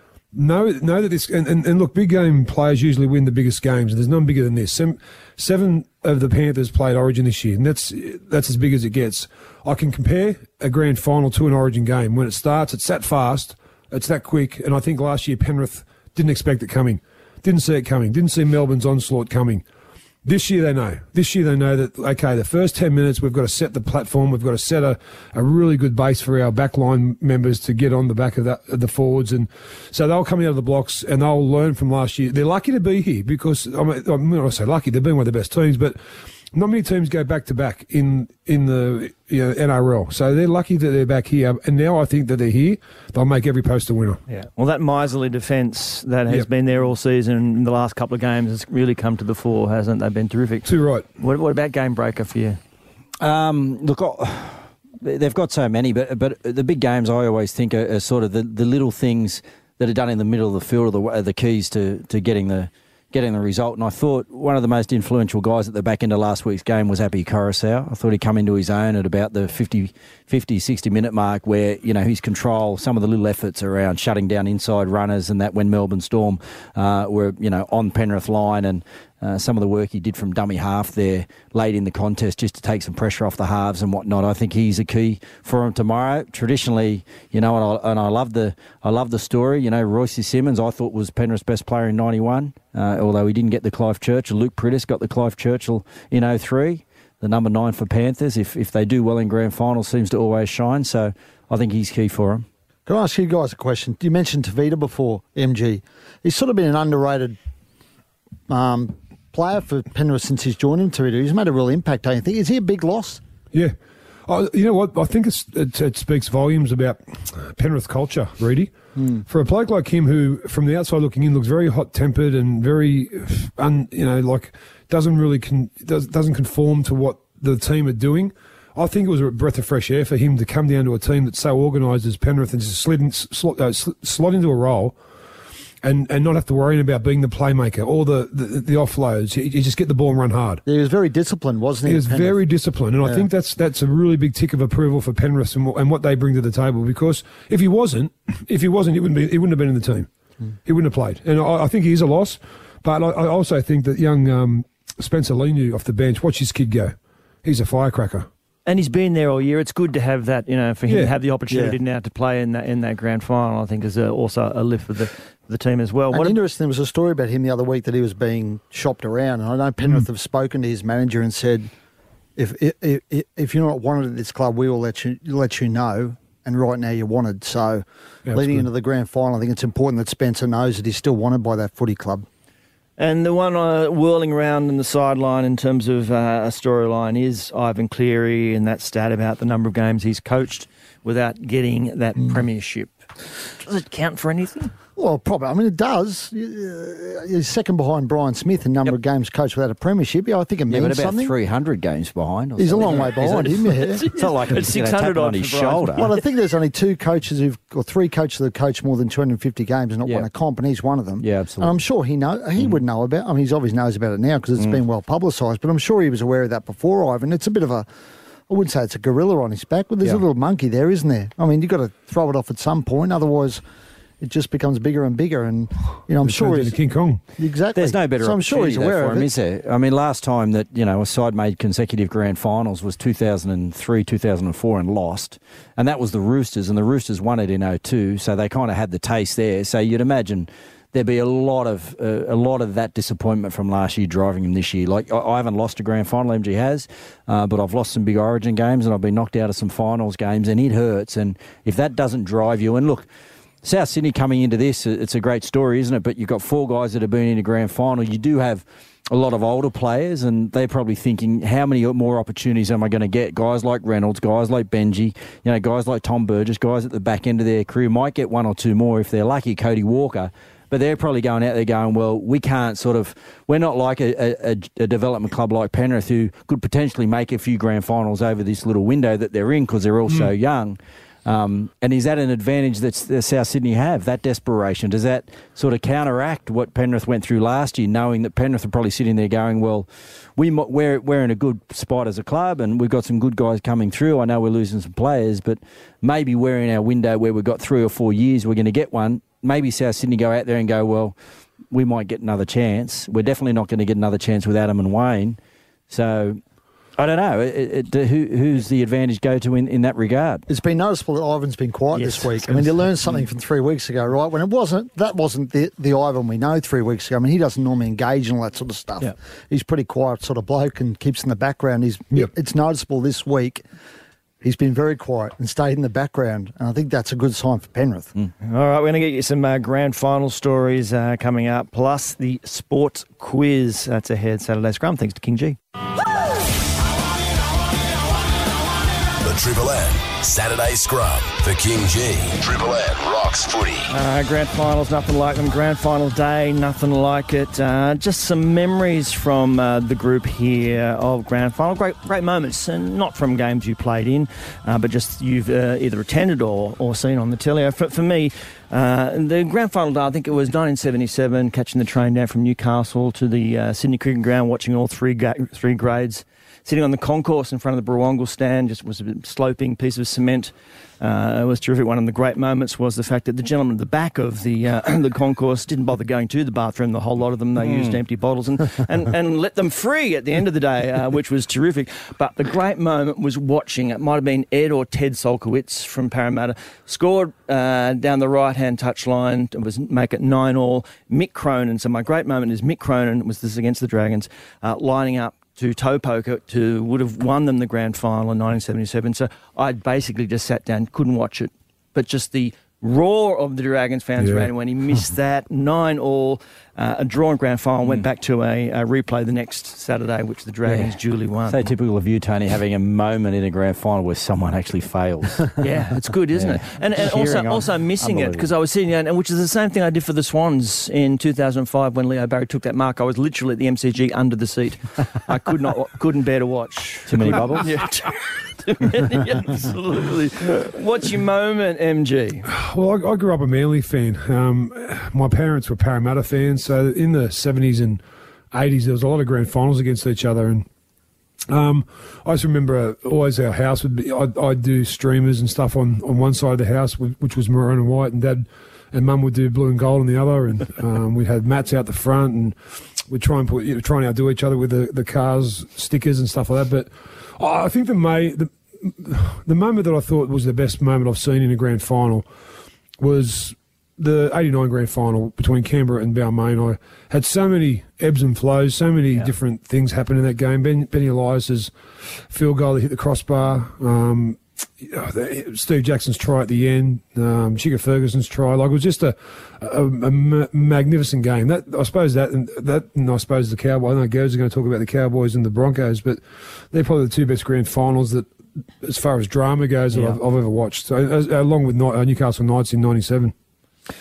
Know, know that this, and, and, and look, big game players usually win the biggest games, and there's none bigger than this. Seven, seven of the Panthers played Origin this year, and that's that's as big as it gets. I can compare a grand final to an Origin game. When it starts, it's that fast, it's that quick, and I think last year Penrith didn't expect it coming, didn't see it coming, didn't see Melbourne's onslaught coming. This year they know. This year they know that okay, the first ten minutes we've got to set the platform. We've got to set a, a really good base for our backline members to get on the back of, that, the forwards, and so they'll come out of the blocks and they'll learn from last year. They're lucky to be here because I mean, I'm not say lucky. They've been one of the best teams, but not many teams go back to back in in the you know, NRL. So they're lucky that they're back here, and now I think that they're here. They'll make every post a winner. Yeah. Well, that miserly defence that has Yep. been there all season in the last couple of games has really come to the fore, hasn't it? They've been terrific. Too right. What, what about game breaker for you? Um, look, I- they've got so many, but but the big games I always think are, are sort of the, the little things that are done in the middle of the field are the, are the keys to, to getting the getting the result. And I thought one of the most influential guys at the back end of last week's game was Api Koroisau. I thought he'd come into his own at about the 50, 50, 60 minute mark where, you know, his control, some of the little efforts around shutting down inside runners and that when Melbourne Storm uh, were, you know, on Penrith line and uh, some of the work he did from dummy half there late in the contest just to take some pressure off the halves and whatnot. I think he's a key for him tomorrow. Traditionally, you know, and I, and I love the I love the story. You know, Royce Simmons I thought was Penrith's best player in '91, uh, although he didn't get the Clive Churchill. Luke Priddis got the Clive Churchill in 03, the number nine for Panthers. If if they do well in grand final, seems to always shine. So I think he's key for him. Can I ask you guys a question? You mentioned Tevita before, MG. He's sort of been an underrated um, player for Penrith since he's joined him. Tevita, he's made a real impact. Don't you think? Is he a big loss? Yeah. Oh, you know what? I think it's, it, it speaks volumes about Penrith culture, Reedy. For a bloke like him, who from the outside looking in looks very hot tempered and very, un, you know, like doesn't really con, does, doesn't conform to what the team are doing. I think it was a breath of fresh air for him to come down to a team that's so organised as Penrith and just slid in, slot, uh, sl- slot into a role and, and not have to worry about being the playmaker or the, the, the offloads. You, you just get the ball and run hard. He was very disciplined, wasn't he? He was Penrith? very disciplined, and I think that's that's a really big tick of approval for Penrith and, what- and what they bring to the table. Because if he wasn't, if he wasn't, he wouldn't be. He wouldn't have been in the team. Hmm. He wouldn't have played, and I, I think he is a loss. But I, I also think that young um, Spencer Leniu off the bench, watch his kid go. He's a firecracker. And he's been there all year. It's good to have that, you know, for him Yeah. to have the opportunity Yeah. now to play in that in that grand final. I think is a, also a lift for the for the team as well. And What interesting, there was a story about him the other week that he was being shopped around. And I know Penrith Hmm. have spoken to his manager and said, if, if if if you're not wanted at this club, we will let you let you know. And right now you're wanted. So Yeah, leading into the grand final, I think it's important that Spencer knows that he's still wanted by that footy club. And the one uh, whirling around in the sideline in terms of uh, a storyline is Ivan Cleary and that stat about the number of games he's coached without getting that Hmm. premiership. Does it count for anything? Well, probably. I mean, it does. Uh, He's second behind Brian Smith in number of games coached without a premiership. Yeah, I think it Yeah, but about something. 300 games behind. or He's a long way behind it- him. Yeah. It's not like It's it's 600 600 on his Brian. shoulder. Well, I think there's only two coaches who've, or three coaches that have coached more than 250 games and not Yeah. won a comp, and he's one of them. Yeah, And absolutely. I'm sure he know he would know about. I mean, he's obviously knows about it now because it's been well publicised. But I'm sure he was aware of that before, Ivan. It's a bit of a. I wouldn't say it's a gorilla on his back, but there's Yeah. a little monkey there, isn't there? I mean, you've got to throw it off at some point, otherwise, it just becomes bigger and bigger. And you know, I'm It sure he's into King Kong. exactly. There's no better So I'm sure he's aware for of him, it. is there? I mean, last time that you know a side made consecutive grand finals was 2003, 2004, and lost, and that was the Roosters, and the Roosters won it in 02, so they kind of had the taste there. So you'd imagine there'd be a lot of uh, a lot of that disappointment from last year driving him this year. Like I, I haven't lost a grand final, MG has, uh, but I've lost some big Origin games, and I've been knocked out of some finals games, and it hurts. And if that doesn't drive you, and look. South Sydney coming into this, it's a great story, isn't it? But you've got four guys that have been in a grand final. You do have a lot of older players, and they're probably thinking, how many more opportunities am I going to get? Guys like Reynolds, guys like Benji, you know, guys like Tom Burgess, guys at the back end of their career might get one or two more if they're lucky. Cody Walker. But they're probably going out there going, well, we can't sort of, we're not like a, a, a development club like Penrith who could potentially make a few grand finals over this little window that they're in because they're all so young. Um, and is that an advantage that South Sydney have, that desperation? Does that sort of counteract what Penrith went through last year, knowing that Penrith are probably sitting there going, well, we, we're, we're in a good spot as a club and we've got some good guys coming through. I know we're losing some players, but maybe we're in our window where we've got three or four years, we're going to get one. Maybe South Sydney go out there and go, well, we might get another chance. We're definitely not going to get another chance with Adam and Wayne. So I don't know. It, it, who, who's the advantage go to in, in that regard? It's been noticeable that Ivan's been quiet Yes, this week. I mean, you gonna learned something from three weeks ago, right? When it wasn't, that wasn't the, the Ivan we know three weeks ago. I mean, he doesn't normally engage in all that sort of stuff. Yeah. He's pretty quiet sort of bloke and keeps in the background. He's Yep. It's noticeable this week. He's been very quiet and stayed in the background, and I think that's a good sign for Penrith. All right, we're going to get you some uh, grand final stories uh, coming up, plus the sports quiz. That's ahead Saturday Scrum. Thanks to KingGee. The Triple M Saturday Scrum for KingGee. Triple M rocks footy. Uh, grand finals, nothing like them. Grand final day, nothing like it. Uh, just some memories from uh, the group here of grand final. Great, great moments, and not from games you played in, uh, but just you've uh, either attended or, or seen on the telly. For, for me, uh, the grand final day, I think it was 1977, catching the train down from Newcastle to the uh, Sydney Cricket Ground, watching all three ga- three grades. Sitting on the concourse in front of the Brewongle stand, just was a sloping piece of cement. Uh, it was terrific. One of the great moments was the fact that the gentleman at the back of the uh, the concourse didn't bother going to the bathroom. The whole lot of them they used empty bottles and, and, and let them free at the end of the day, uh, which was terrific. But the great moment was watching. It might have been Ed or Ted Sulkowicz from Parramatta scored uh, down the right hand touchline. It was make it nine all. Mick Cronin. So my great moment is Mick Cronin was this against the Dragons, uh, lining up to toe poker to would have won them the grand final in 1977. So I'd basically just sat down, couldn't watch it, but just the roar of the Dragons fans Yeah. around when he missed that nine all, uh, a drawn grand final, went back to a, a replay the next Saturday, which the Dragons Yeah. duly won. So typical of you, Tony, having a moment in a grand final where someone actually fails. Yeah, it's good, isn't Yeah. it? And, and also, on. also missing it because I was sitting down, and which is the same thing I did for the Swans in 2005 when Leo Barry took that mark. I was literally at the MCG under the seat. I could not, couldn't bear to watch. Too many bubbles? Yeah, too, too many, absolutely. What's your moment, MG? Well, I, I grew up a Manly fan. Um, my parents were Parramatta fans, so in the seventies and eighties, there was a lot of grand finals against each other, and um, I just remember always our house would be. I'd, I'd do streamers and stuff on, on one side of the house, which was maroon and white, and Dad and Mum would do blue and gold on the other, and um, we'd have mats out the front, and we'd try and put you know, try and outdo each other with the, the cars stickers and stuff like that. But oh, I think the May the the moment that I thought was the best moment I've seen in a grand final was the 89 grand final between Canberra and Balmain. I had so many ebbs and flows, so many different things happen in that game. Ben, Benny Elias's field goal that hit the crossbar, um, Steve Jackson's try at the end, um, Chicka Ferguson's try. Like it was just a, a, a ma- magnificent game. That I suppose that and that and I suppose the Cowboys. I know Go's are going to talk about the Cowboys and the Broncos, but they're probably the two best grand finals that, as far as drama goes, that Yeah. I've, I've ever watched. So, as, along with uh, Newcastle Knights in '97.